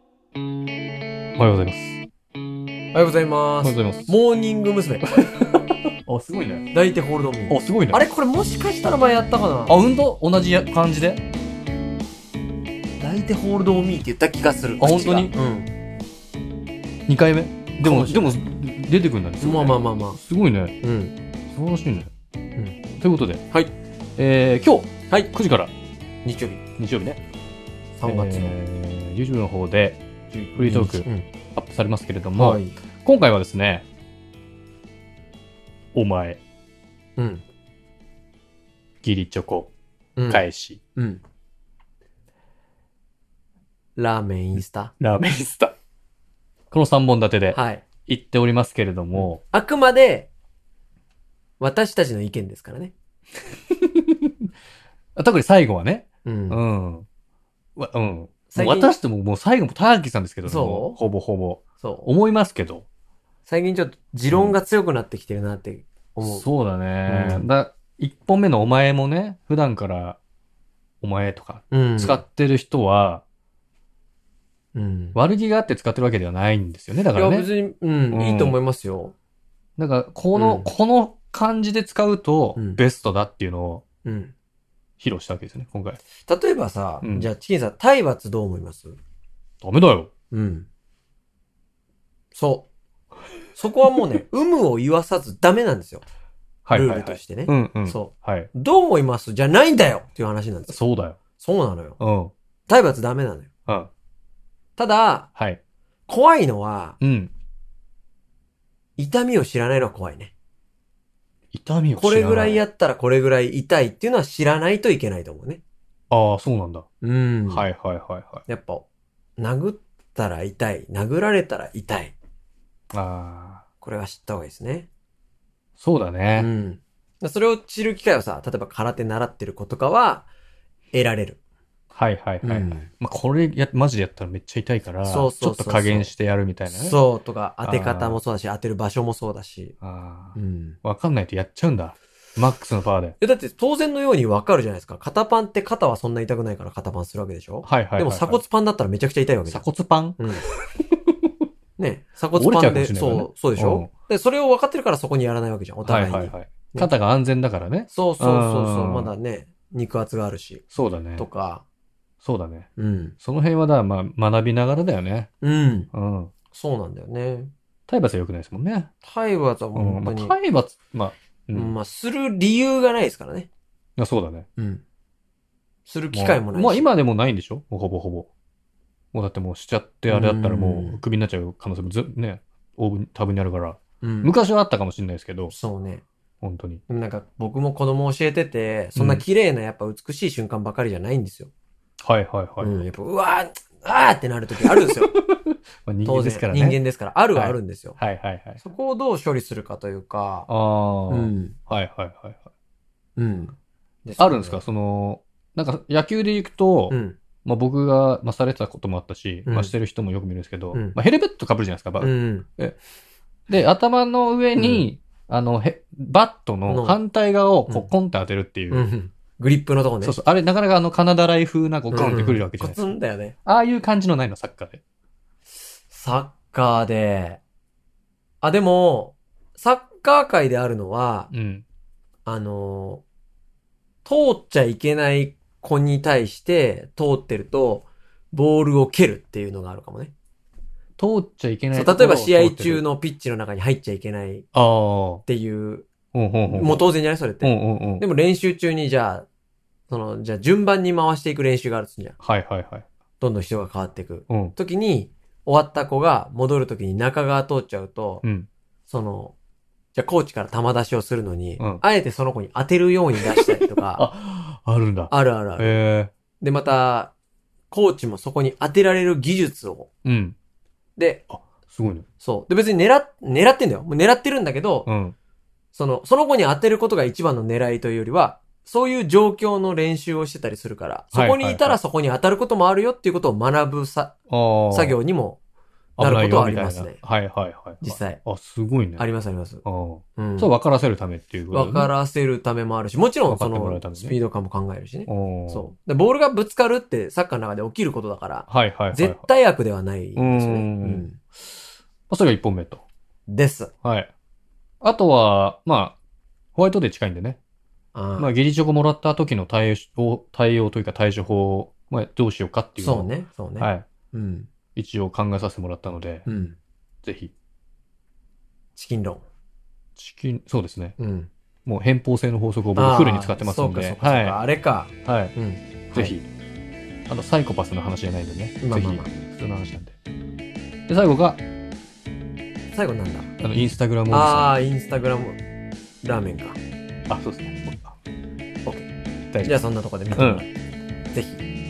ー。おはようございます。おはようございまおはようす。ございます。モーニング娘。あ、すごいね。抱いてホールドミー。あ、すごいね。あれこれもしかしたら前やったかなあ、うんと同じや感じで抱いてホールドミーって言った気がする。あ本当に口がうん。 ?2 回目でかも、もしれでも、出てくるんだね。まあまあまあまあ。すごいね。うん。素晴らしいね。んということで、はい。えー、今日、はい9時から日曜日。日曜日ね、 3月の。えー YouTube の方でフリートークうんアップされますけれども、はい。今回はですね、お前、うん。ギリチョコ、うん。返し、うん。ラーメンインスタ。ラーメンスタ。この3本立てではい。言っておりますけれども、あくまで、私たちの意見ですからね。特に最後はね、う。うんん。わうん。最近私とももう最後もターキーさんですけどね、そうもほぼほぼ。そう。思いますけど。最近ちょっと持論が強くなってきてるなって思う。そうだね。うんだ一本目のお前もね、普段からお前とかうん使ってる人は、うん。悪気があって使ってるわけではないんですよね。だからいや、ね。別に、うん、うんいいと思いますよ。なんか、この、うんこの感じで使うとうんベストだっていうのをうん。披露したわけですよね、今回。例えばさ、うんじゃあ、チキンさん、体罰どう思いますダメだよ。うん。そう。そこはも うね、有無を言わさずダメなんですよ。はいルはーいルはとい。してね。うんうん。そはい。う。どう思いますじゃないんだよっていう話なんですよ。そうだよ。そうなのよ。うん。体罰ダメなのよ。うん。ただ、はい。怖いのは、うん。痛みを知らないのは怖いね。痛みを知こらなれぐらいやったらこれぐらい痛いっていうのは知らないといけないと思うね。ああ、そうなんだ。うん。はいはいはいはい。やっぱ、殴ったら痛い。殴られたら痛い。ああ、これは知った方がいいですね。そうだうね。ん。それを知る機会をさ、例えば空手習ってる子とかは、得られる。はいはいはい。うんまあ、これや、マジでやったらめっちゃ痛いから、そうそうそうそうちょっと加減してやるみたいなね。う。そうとか、当て方もそうだし、当てる場所もそうだし。ああう、ん。わかんないとやっちゃうんだ。マックスのパワーで。え、だって当然のようにわかるじゃないですか。肩パンって肩はそんな痛くないから肩パンするわけでしょ、はいはいはいはい。でも鎖骨パンだったらめちゃくちゃ痛いわけじゃ鎖骨ん。パンうん。ね鎖骨パン 折で、れちゃうかもしれないからねそう、そうでしょ、で、それを分かってるからそこにやらないわけじゃん、おは互いいに。はいはい。肩が安全だからね。そうそうそうそうう、んまだね、肉厚があるし、そうだねと。か、そうだね。うん。その辺はだ、まあ、学びながらだよね。うん。うん。そうなんだよね。体罰は良くないですもんね。体罰はう。もうん本当まあ、に、体罰、まあ、うん。まあ、する理由がないですからね。いやそうだね。うん。する機会もないし。まあ今でもないんでしょもうほぼほぼ。もうだってもうしちゃってあれだったらもううんクビになっちゃう可能性もず、ね、オーブン、多分にあるから。うん、昔はあったかもしれないですけど、そうね。本当に。でもなんか僕も子供教えてて、そんな綺麗なやっぱ美しい瞬間ばかりじゃないんですよ。はいはいはい。うまん。やっぱ、うわー、あーってなる時あるんですよ。あ 人当間然。ですからね。人間ですから。あるはあるんですよ。はいはいはい。そこをどう処理するかというか。ああ、うん。はいはいはいはい。うん。であるんですかその、なんか野球で行くと、うん。まあ僕が、まあされてたこともあったし、うんまあしてる人もよく見るんですけど、うんまあヘルメット被るじゃないですか、バうん。で、頭の上に、あの、へバットの反対側をこうんうコンって当てるっていうう、ん。グリップのとこね。そうそう。あれ、なかなかあの、カナダライ風な、こう、うんゴンってくるわけじゃないですか。コツンだよね。ああいう感じのないの、サッカーで。サッカーで、あ、でも、サッカー界であるのは、うん。あのー、通っちゃいけない子に対して通ってると、ボールを蹴るっていうのがあるかもね。通っちゃいけなそいうとこ例えろをば通って試る。合中のピッチの中に入っちゃいけないっああ。ほていう、うほうほう。もう当然じゃないそれっうんて。うんうん。でも練習中にじゃあ、その、じゃあ順番に回していく練習があるとするじゃん。はいはいはい。どんどん人が変わっていく。うん。時に、終わった子が戻る時に中側通っちゃうと、うん。その、じゃあコーチから球出しをするのに、うんあえてその子に当てるように出したりとか、あ、 あるんだ。あるあるある。へで、また、コーチもそこに当てられる技術を。え。うん。で、すごいね。そう。で、別に狙っ、狙ってんだよ。もう狙ってるんだけど、うん。その、その子に当てることが一番の狙いというよりは、そういう状況の練習をしてたりするから、そこにいたらそこに当たることもあるよっていうことを学ぶさ、ああ。作。業にも危ないよ、みなることはありたいまな。すねはいはいはいはい。実際。あ、すごいね。ありまますあります。す。うん。そう、分からせるためっていうことわからせるためもあるし、もちろんそわかってもらうたのめねスピード感も考えるしね。おそう。でボールがぶつかるってサッカーの中で起きることだから、はいはいはいはい。絶対悪ではないんですよね。ううんん。まあそれが1本目と。です。はい。あとは、まあ、ホワイトデー近いんでね。あーまあ、義理チョコもらった時の対応、対応というか対処法を、まあ、どうしようかっていうのをそうね。そうね。はい。うん。一応考えさせてもらったので、うん。ぜひ。チキンロチキン、そうですね。ーン。うん。もう偏方性の法則を僕フルに使ってますあーんでそう、かそうかそうかはあれか。い。はい。うん。ぜひ。あの、サイコパスの話じゃないんでね。まあぜまあひまあ、普通の話なんで。で、最後が、最後なんだあの、インスタグラムおじさん。ああー、インスタグラムラーメンか。あ、そうですね。あオッケー大じ丈ゃあそんなとこで、夫。うん。ぜ